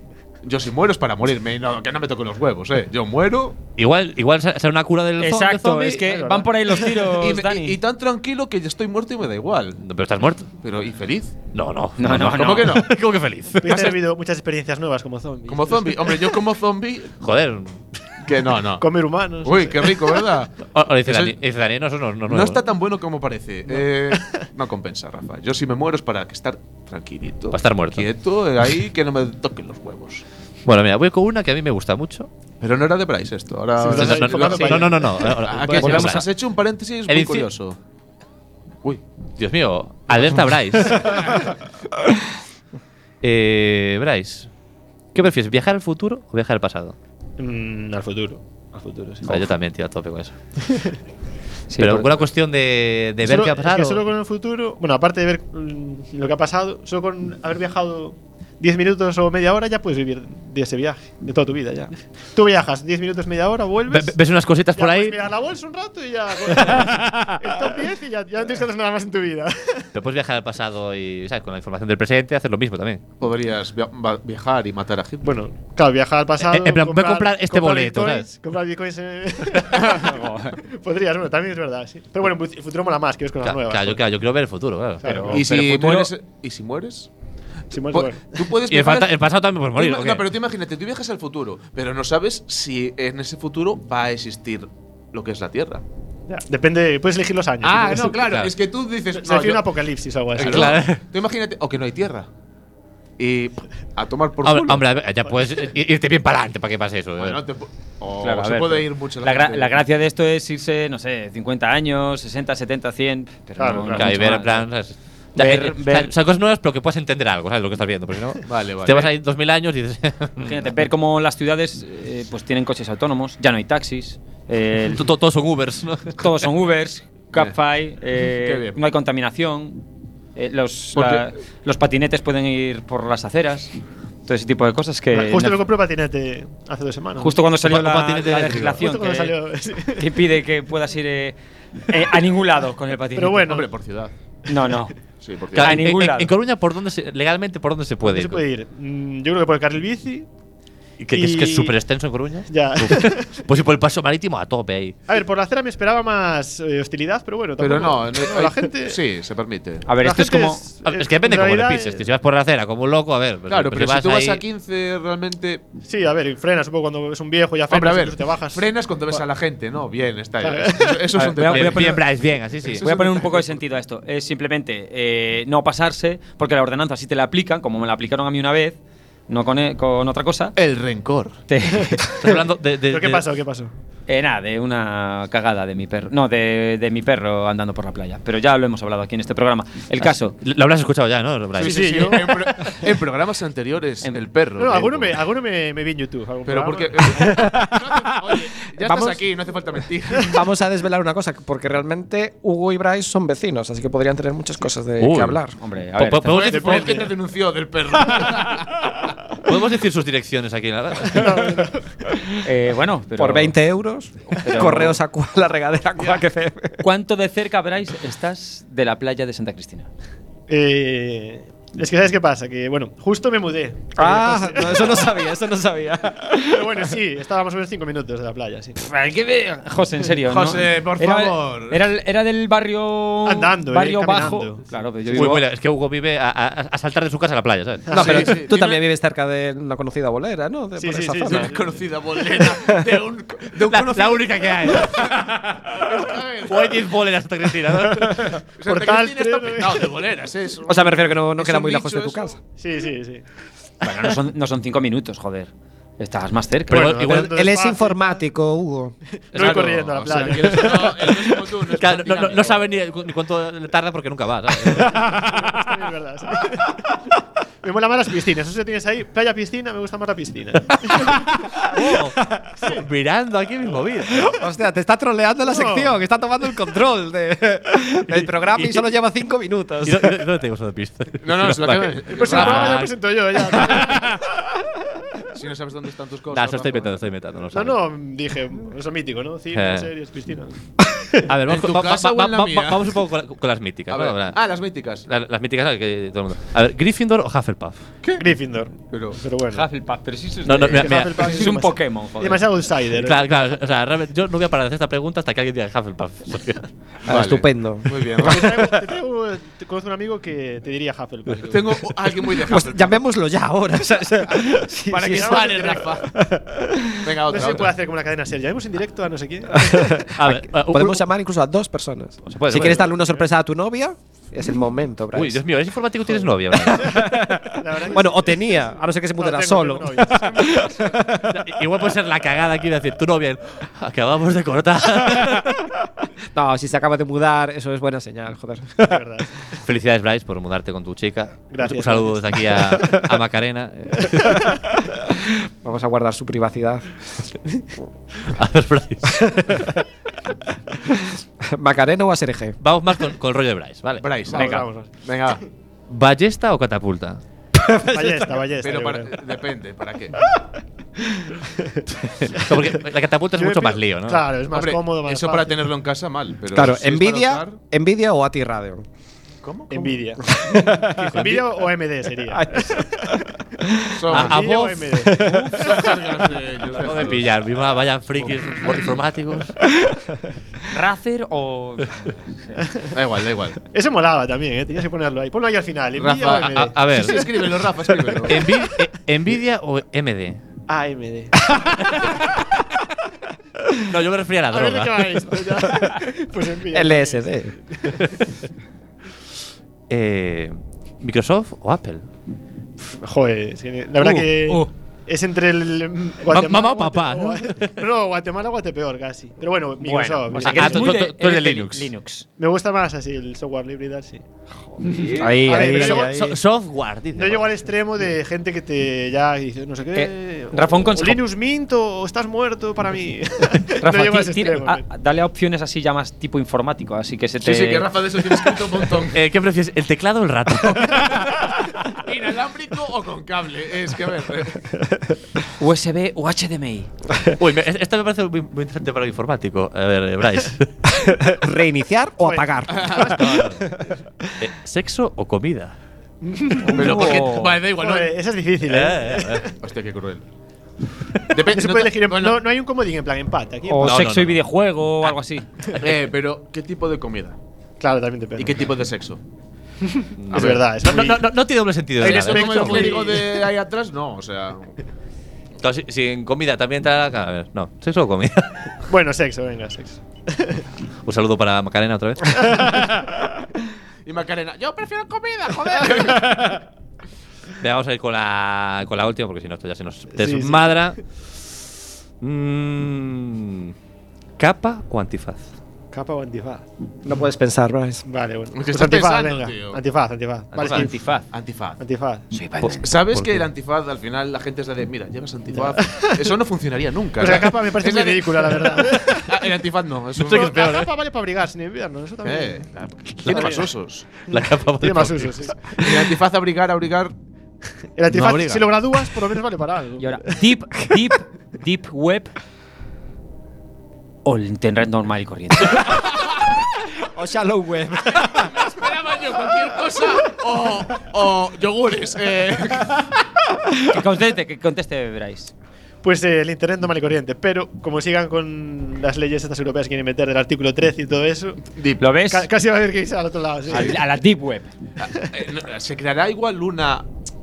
Yo si muero es para morirme y no, que no me toquen los huevos, eh. Yo muero igual, igual será una cura del zo- del zombie. eh, Exacto, es que Eh, van por ahí los tiros, y, me- Dani. y- y tan tranquilo que yo estoy muerto y me da igual. No, Pero estás muerto. Pero y feliz. No, Ah, no. No, no, ¿Cómo que no? ¿Cómo que feliz? Tú has vivido muchas experiencias nuevas como zombie. Como zombie. Hombre, yo como zombie. Joder. Que no, no. Comer humanos. Uy, qué rico, ¿verdad? Ahora dice, Eso- Dani- dice Daniel, no, eso no, no, No está tan bueno como parece. Eh, No, compensa, Rafa. Yo si me muero es para que estar tranquilito. Para estar muerto. Quieto, eh, ahí que no me toquen los huevos. Bueno, mira, voy con una que a mí me gusta mucho. Pero no era de Bryce esto. Ahora. Ah, Sí, No, sí, sí. no, no, Sí. no, no, no, no. Ahora, Aquí volvemos has- a- has hecho un paréntesis El muy inci- curioso. Uy, Dios mío, alerta Bryce. eh, Bryce, ¿qué prefieres, viajar al futuro o viajar al pasado? Mm, al futuro. Al futuro, sí. O sea, yo también, tío, a tope con eso. Sí, Pero por- alguna cuestión de, de ver Solo- qué ha es que pasado. solo con el futuro. Bueno, aparte de ver mm, lo que ha pasado, solo con haber viajado 10 minutos o media hora ya puedes vivir de ese viaje, de toda tu vida ya. Tú viajas 10 minutos, media hora, Ve- vuelves. ve- ¿Ves unas cositas ya pues por ahí? puedes mirar la bolsa un rato y ya. pues, el top 10 y ya, ya no tienes que hacer nada más en tu vida. Pero puedes viajar al pasado y, ¿sabes? Con la información del presente, hacer lo mismo también. podrías via- va- viajar y matar a Hitler. Bueno, claro, viajar al pasado. Eh, en plan, voy a comprar este boleto, bitcoins, ¿sabes? Comprar bitcoins. en- Podrías, bueno, también es verdad, sí. Pero bueno, el futuro mola más, que ves cosas Claro, nuevas. pues. claro, yo, claro, yo quiero ver el futuro, claro. Claro. ¿Y, pero si futuro- mueres, ¿Y si mueres? Si mueres, Po- Pues bueno. Pues, Tú puedes Y el, viajar fanta- al- el pasado también puedes morir. Tú ¿o ima- qué? No, pero tú imagínate, tú viajas al futuro, pero no sabes si en ese futuro va a existir lo que es la Tierra. Ya, Depende, puedes elegir los años. Ah, Entonces, claro. Es que tú dices. Se no, refiere yo- un apocalipsis o algo así. claro, Claro. Tú imagínate, o que no hay Tierra. Y a tomar por Hombre, culo. hombre, a ver, ya puedes i- irte bien para adelante para que pase eso. eh. Bueno, te pu- o Claro, a se ver, puede pero ir mucho la, gra- gente. la gracia de esto es irse, no sé, 50 años, 60, 70, 100. Pero Claro, no- no claro. Claro, y mucho ver, más. en plan, ¿sabes? Ver- Ya, eh, ver- o sea, cosas nuevas, pero que puedas entender algo, ¿sabes? Lo que estás viendo. Porque si no, Vale, vale. te vas ahí 2000 años y dices. Imagínate, ver cómo las ciudades eh, pues tienen coches autónomos, ya no hay taxis, eh, to- to- Todos son Ubers, ¿no? todos son Ubers, Cabify, eh, Qué bien. no hay contaminación, eh, los, Porque- la- los patinetes pueden ir por las aceras, todo ese tipo de cosas que Ah, Justo lo no- compré patinete hace dos semanas. justo cuando salió Un la, patinete la eléctrico. legislación Justo cuando que, salió, sí. que pide que puedas ir eh, eh, a ningún lado con el patinete. Pero bueno, Hombre, por ciudad. No, no. Sí, por ciudad. Claro, Claro, a en, ningún en- lado. en Coruña, ¿por dónde se- legalmente, ¿por dónde se puede ¿dónde se ir? puede ir? Mm, Yo creo que por el carril bici. Que, que es, que es Y- súper extenso en Coruña. Ya. Uf. pues si por el paso marítimo a tope ahí. A ver, por la acera me esperaba más eh, hostilidad, pero bueno. Pero tampoco- no, no, Bueno, hay- la gente. Sí, se permite. A ver, la esto es gente como A ver, Ah, Es que depende en cómo le realidad, pises. eh, tío. Si vas por la acera como un loco, a ver. Claro, pero, si tú vas a ahí- 15, realmente. Sí, a ver, frenas un poco cuando es un viejo, ya frenas, Hombre, a ver, incluso te bajas. frenas cuando ves a la gente, ¿no? Bien, está bien. Eso, eso A es ver, un voy a- detalle. Bien, poner- bien, Bryce, bien, así sí. Voy a poner un poco de sentido a esto. Es simplemente eh, no pasarse, porque la ordenanza sí te la aplican, como me la aplicaron a mí una vez, no con, eh, con otra cosa. El rencor. Te- Estás hablando de. de- ¿Pero qué de- pasó? ¿Qué pasó? eh, nada, de una cagada de mi perro. No, de, de mi perro andando por la playa. Pero ya lo hemos hablado aquí en este programa. El caso. Lo habrás escuchado ya, ¿no, Bryce? Sí, sí, yo- En, pro- en programas anteriores, En- el perro. No, no, alguno, me, el- alguno me, me vi en YouTube. algún Pero programa. porque. no hace- oye, ya Vamos. estás aquí, no hace falta mentir. Vamos a desvelar una cosa, porque realmente Hugo y Bryce son vecinos, así que podrían tener muchas cosas de Uy. que hablar. Hombre, a Po- ver. po- ¿Podemos, Fue decir, fue el que te denunció del perro. podemos decir sus direcciones aquí, la verdad. eh, bueno, pero. Por 20 euros, Pero- correos a cua- la regadera cua que fe- ¿Cuánto de cerca, Bryce, estás de la playa de Santa Cristina? Eh, Es que sabes qué pasa, que bueno, justo me mudé. Ah, no, eso no sabía, eso no sabía. Pero bueno, sí, estábamos a menos 5 minutos de la playa, sí. Ay, qué ve- José, en serio. ¿no? José, por Era- favor. Era, el- era del barrio. Andando, eh, barrio caminando. bajo. Claro, pero yo Uy, vivo- bueno, es que Hugo vive a, a- a saltar de su casa a la playa, ¿sabes? No, pero Sí, sí. tú también vives cerca de una conocida bolera, ¿no? De, Sí, por sí, esa sí, zona. sí. Una conocida bolera de un, de un La, conocido. la única que hay. Hay 10 boleras hasta Cristina, ¿no? O sea, Portal Cristina está tres, petado de boleras, es. O sea, me refiero que no, no Es queda un muy lejos bicho de tu eso. casa. Sí, sí, sí. Bueno, no son, no son cinco minutos, joder. Estás más cerca. Pero Bueno, igual- andando Él es despacio. informático, Hugo. No voy corriendo a la O sea, playa. que eres- no, eres como tú, no es Claro, no, tan no- dinámico. no sabe ni, ni cuánto le tarda porque nunca va, ¿sabes? También es verdad, sí. Me mola más las piscinas. Eso tienes ahí. Playa, piscina, me gusta más la piscina. Pues Oh, mirando aquí mis movidas. Hostia, te está troleando la sección, está tomando el control de- del programa y solo lleva cinco minutos. ¿Y dó- y dónde tengo esa pista? No, no, se lo Vale. acabo de- Pues el Rafa, programa lo presento yo ya. Si no sabes dónde están tus cosas. Nah, eso estoy Rafa. inventando, estoy inventando. No, lo No, sabes. no, dije, eso mítico, ¿no? Cine, Eh. series, piscina. A ver, vamos, ¿En tu va- casa va- o en la va- mía? va- vamos un poco con, la- con las míticas. A ¿no? ver. Ahora, Ah, las míticas. la- las míticas ¿sabes? que todo el mundo. A ver, ¿Gryffindor o Hufflepuff? Gryffindor. Pero. Pero bueno. Hufflepuff, pero sí es. No, no, mira, mira. Hufflepuff es un Pokémon, joder. Demasiado outsider. ¿eh? Claro, claro. O sea, realmente yo no voy a parar de hacer esta pregunta hasta que alguien diga Hufflepuff. Ah, Estupendo. Muy bien. Te traigo- te traigo- te conozco un amigo que te diría Hufflepuff. Tengo a alguien muy dejado. Pues llamémoslo ya ahora. o sea, o sea, sí, Para sí, que sí. sale, Rafa. Venga, No otra. se puede otra. hacer como una cadena ser. Llamemos en directo a no sé quién. A ver, uh, uh, Podemos uh, llamar incluso a dos personas. Pues Se puede, si se quieres puede. darle una sorpresa a tu novia, es el momento, Bryce. Uy, Dios mío, ¿eres informático y tienes novia? ¿verdad? La verdad que- Bueno, o tenía, a no ser que se No, mudara tengo- solo. tengo novia. Igual puede ser la cagada aquí de decir, tu novia, acabamos de cortar. No, si se acaba de mudar, eso es buena señal, joder. Es verdad. Felicidades, Bryce, por mudarte con tu chica. Gracias, Un saludo desde aquí a, a Macarena. Vamos a guardar su privacidad. A ver, Bryce. ¿Macarena o ASRG? Vamos más con, con el rollo de Bryce, ¿vale? Bryce, Venga. vamos, vamos. Venga, va. ¿Ballesta o catapulta? Ballesta, ballesta. Pero yo para, creo. depende, ¿para qué? Porque la catapulta es Yo me mucho más pido- lío, ¿no? Claro, es más Hombre, cómodo, más Eso para fácil. tenerlo en casa, mal. Pero Claro, si es para Nvidia, usar- Nvidia o AT Radio. ¿Cómo? Envidia. Envidia o MD sería. Son Ah, ah, Envidia o vos. MD. son cargas de ellos, Acabo déjalos. de pillar, viva, vayan frikis por informáticos. Razer o. Da igual, da igual. Ese molaba también, ¿eh? Tenías que ponerlo ahí. Ponlo ahí al final. Rafa, Envidia o MD. A, a ver, Sí, sí, escríbelo, Rafa, escríbelo. Envi- eh, ¿Nvidia o MD? AMD. No, yo me refería a la A ver de qué va droga. esto. ya. Pues envidia. E LSD. Eh, ¿Microsoft o Apple? Joder, es que la verdad Uh, que. uh. Es entre el. mm, mamá o Guate- papá, o- No, Guatemala o Guatepeor casi. Pero bueno, Microsoft. o sea, que Ah, eres tú- muy tú- de- tú eres de eres Linux. Linux. Me gusta más así el software libre y tal, sí. Ahí, A ver, ahí, pero yo- ahí. So- software, dice. No llego al extremo de gente que te ya dice, no sé qué. Eh, Rafa, un o consejo. Linux Mint o estás muerto para mí. Rafa, no llego a ese ti- este- ah, tira- extremo. a- dale a opciones así ya más tipo informático, así que se te. Sí, sí, que Rafa de eso tiene escrito un montón. Eh, ¿Qué prefieres, el teclado o el rato? ¿Inalámbrico o con cable? Es que a ver. eh. USB o HDMI. Uy, me- esta me parece muy, muy interesante para el informático. A ver, eh, Bryce. ¿Reiniciar o Bueno. apagar? Eh, ¿Sexo o comida? Pero porque. Oh. Vale, da igual. No, Joder, esa es difícil, ¿eh? Eh, eh, eh. Hostia, qué cruel. No Depende, se puede te- elegir. en- bueno, no, no hay un comodín en plan empate aquí. O Oh. No, no, sexo no, y no. videojuego o algo así. eh, pero, ¿qué tipo de comida? Claro, también depende. ¿Y qué tipo de sexo? Es verdad, es No, no, muy- no, no- no tiene doble sentido. ¿eh? Hay ya, un ¿no? ¿Como el Sexo muy- clérigo de ahí atrás? No, o sea. Claro, si, si en comida también está. A ver, no, sexo o comida. Bueno, sexo, venga, sexo. Un saludo para Macarena otra vez. Y Macarena, yo prefiero comida, joder. Venga, vamos a ir con la, con la última porque si no, esto ya se nos sí. desmadra. Mm, ¿Capa o antifaz? Capa o antifaz. No puedes pensar, Bryce. Vale, bueno. que Pues estás antifaz, pensando, venga. tío. Antifaz, antifaz. Vale, Antifaz. sí, Antifaz. Antifaz. Pues, antifaz. ¿Sabes ¿Por que qué? el antifaz al final la gente es la de, mira, llevas antifaz? Eso no funcionaría nunca. Pues la capa me parece Es muy de- ridícula, la verdad. Ah, el antifaz no, es un. Pero la capa vale para abrigarse en invierno, eso también. Eh, la- tiene más usos. La capa Tiene más usos, sí. El antifaz abrigar, abrigar. El antifaz, abriga. si lo gradúas, por lo menos vale para algo. Y ahora, Deep, Deep, Deep Web o el Internet normal y corriente. O Shallow Web. Esperaba yo cualquier cosa o, o yogures. eh. Que conteste, que conteste Bryce. Pues eh, el internet no mal y corriente. Pero como sigan con las leyes estas europeas que quieren meter del artículo 13 y todo eso, ¿Lo ves? ca- casi va a haber que irse al otro lado. sí. Al- a la Deep Web. Eh, no, Se creará igual una.